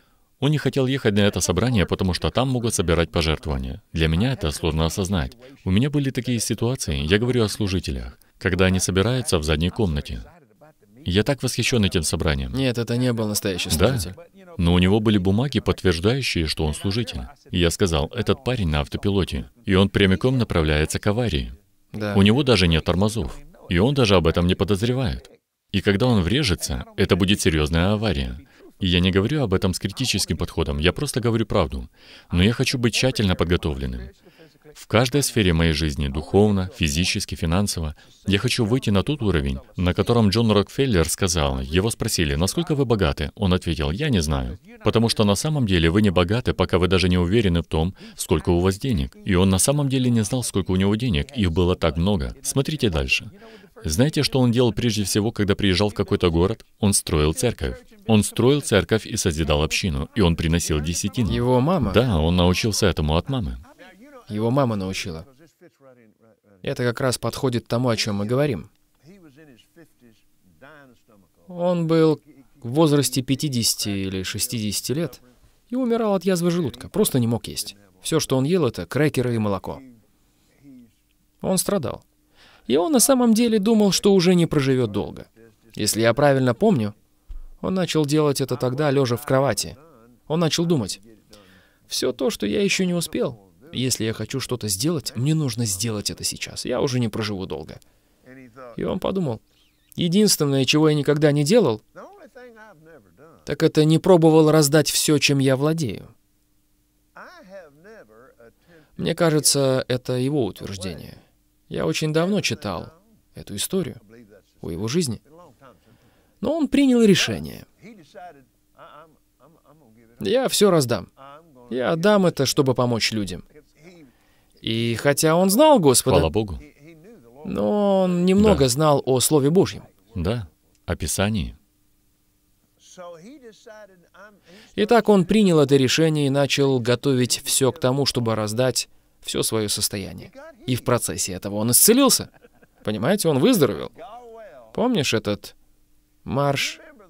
Он не хотел ехать на это собрание, потому что там могут собирать пожертвования. Для меня это сложно осознать. У меня были такие ситуации, я говорю о служителях, когда они собираются в задней комнате. Я так восхищен этим собранием. Нет, это не был настоящий Да, служитель. но у него были бумаги, подтверждающие, что он служитель. И я сказал, этот парень на автопилоте, и он прямиком направляется к аварии. Да. У него даже нет тормозов, и он даже об этом не подозревает. И когда он врежется, это будет серьезная авария. И я не говорю об этом с критическим подходом, я просто говорю правду. Но я хочу быть тщательно подготовленным. В каждой сфере моей жизни, духовно, физически, финансово, я хочу выйти на тот уровень, на котором Джон Рокфеллер сказал, его спросили, насколько вы богаты? Он ответил, я не знаю. Потому что на самом деле вы не богаты, пока вы даже не уверены в том, сколько у вас денег. И он на самом деле не знал, сколько у него денег, их было так много. Смотрите дальше. Знаете, что он делал прежде всего, когда приезжал в какой-то город? Он строил церковь. Он строил церковь и созидал общину, и он приносил десятину. Его мама, Да, он научился этому от мамы. Его мама научила. Это как раз подходит тому, о чем мы говорим. Он был в возрасте 50 или 60 лет и умирал от язвы желудка, просто не мог есть. Все, что он ел, это крекеры и молоко. Он страдал. И он на самом деле думал, что уже не проживет долго. Если я правильно помню, он начал делать это тогда, лежа в кровати. Он начал думать, все то, что я еще не успел, если я хочу что-то сделать, мне нужно сделать это сейчас. Я уже не проживу долго. И он подумал, единственное, чего я никогда не делал, так это не пробовал раздать все, чем я владею. Мне кажется, это его утверждение. Я очень давно читал эту историю о его жизни. Но он принял решение. Я все раздам. Я отдам это, чтобы помочь людям. И хотя он знал Господа... Хвала Богу. Но он немного да. знал о Слове Божьем. Да, о Писании. Итак, он принял это решение и начал готовить все к тому, чтобы раздать все свое состояние. И в процессе этого он исцелился. Понимаете, он выздоровел. Помнишь этот марш